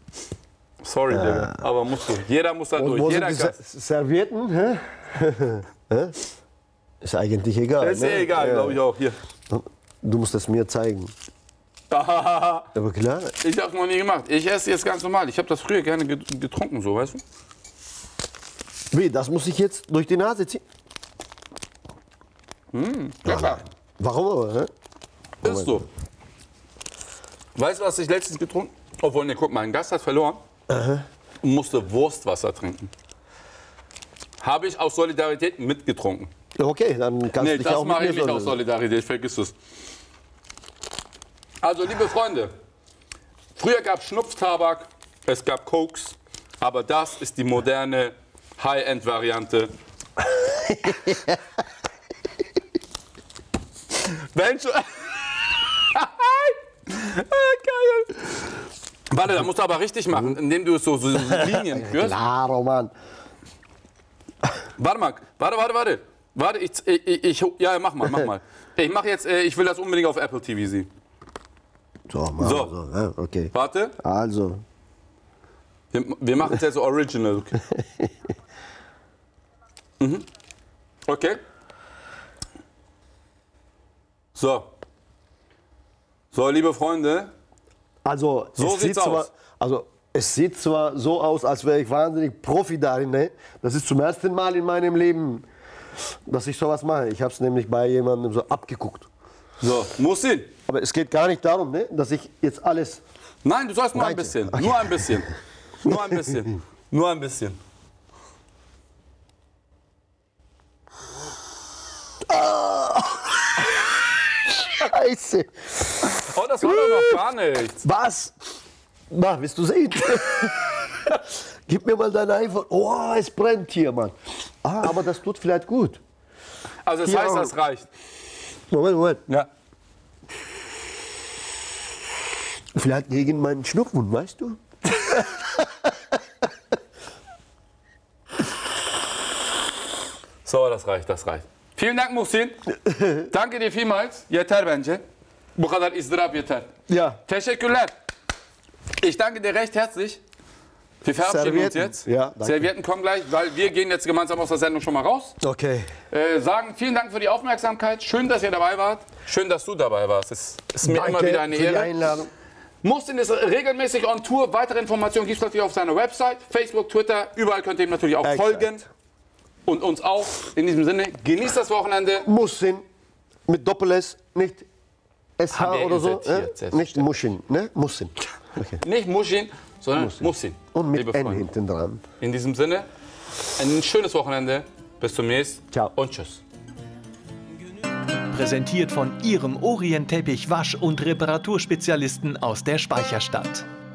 Sorry, Digga, aber musst du. Jeder muss da durch. Jeder. Ser- Servietten? Hä? Hä? Ist eigentlich egal. Ist ne? eh egal, Ja. glaube ich auch. Hier. Du musst es mir zeigen. ich Aber klar, habe noch nie gemacht. Ich esse jetzt ganz normal. Ich habe das früher gerne get- getrunken, so, weißt du? wie, das muss ich jetzt durch die Nase ziehen? Lecker. Warum aber? Hä? Ist so. Weißt du, was ich letztens getrunken Obwohl, ne, guck mal, ein Gast hat verloren und musste Wurstwasser trinken. Habe ich aus Solidarität mitgetrunken. Okay, dann kannst Nee, du dich das auch mit mache mir ich nicht aus so- Solidarität, vergiss es. Also, liebe Freunde, früher gab es Schnupftabak, es gab Cokes, aber das ist die moderne High-End-Variante. Wenn schon. ah, geil. Warte, da musst du aber richtig machen, indem du so, so Linien führst. Klar, oh Mann. Warte mal, warte, warte, warte. Warte, ich, ich, ich, ja, mach mal, mach mal. Ich mach jetzt, äh, ich will das unbedingt auf Apple TV sehen. So, machen So. so. Ja, okay. Warte, Also, wir, wir machen es jetzt so original. Okay. Mhm. Okay. So. So, liebe Freunde, also So es sieht zwar, aus. also es sieht zwar so aus, als wäre ich wahnsinnig Profi darin. Ne? Das ist zum ersten Mal in meinem Leben, dass ich sowas mache. Ich habe es nämlich bei jemandem so abgeguckt. so, muss hin. Aber es geht gar nicht darum, ne? dass ich jetzt alles. Nein, du sollst nur ein bisschen. Okay. Nur ein bisschen. Nur ein bisschen. Nur ein bisschen. Scheiße! Oh, das war doch noch gar nichts. Was? Na, willst du sehen? Gib mir mal dein iPhone. Oh, es brennt hier, Mann. Ah, aber das tut vielleicht gut. Also, das Hier heißt, auch. das reicht. Moment, Moment. Ja. Vielleicht gegen meinen Schnupfen, weißt du? So, das reicht, das reicht. Vielen Dank Muhsin. Danke dir vielmals. Yeter bence. Bu kadar ızdırap yeter. Ja. Teşekkürler. Ich danke dir recht herzlich. Wir verabschieden uns Servietten. jetzt. Ja, danke. Servietten kommen gleich, weil wir gehen jetzt gemeinsam aus der Sendung schon mal raus. Okay. Äh, sagen vielen Dank für die Aufmerksamkeit. Schön, dass ihr dabei wart. Schön, dass du dabei warst. Es ist mir Danke immer wieder eine für die Ehre. Einladung. Muhsin ist regelmäßig on Tour. Weitere Informationen gibt es natürlich auf seiner Website, Facebook, Twitter. Überall könnt ihr ihm natürlich auch Exakt. folgen. Und uns auch. In diesem Sinne, genießt das Wochenende. Musin mit Doppel-S, nicht SH oder so. Äh? Nicht. Muschin, ne? Musin. Okay. Nicht Muhsin, sondern Muhsin. Und mit N hinten dran. In diesem Sinne, ein schönes Wochenende. Bis zum nächsten. Ciao. Und tschüss. Präsentiert von Ihrem Orientteppich Wasch- und Reparaturspezialisten aus der Speicherstadt.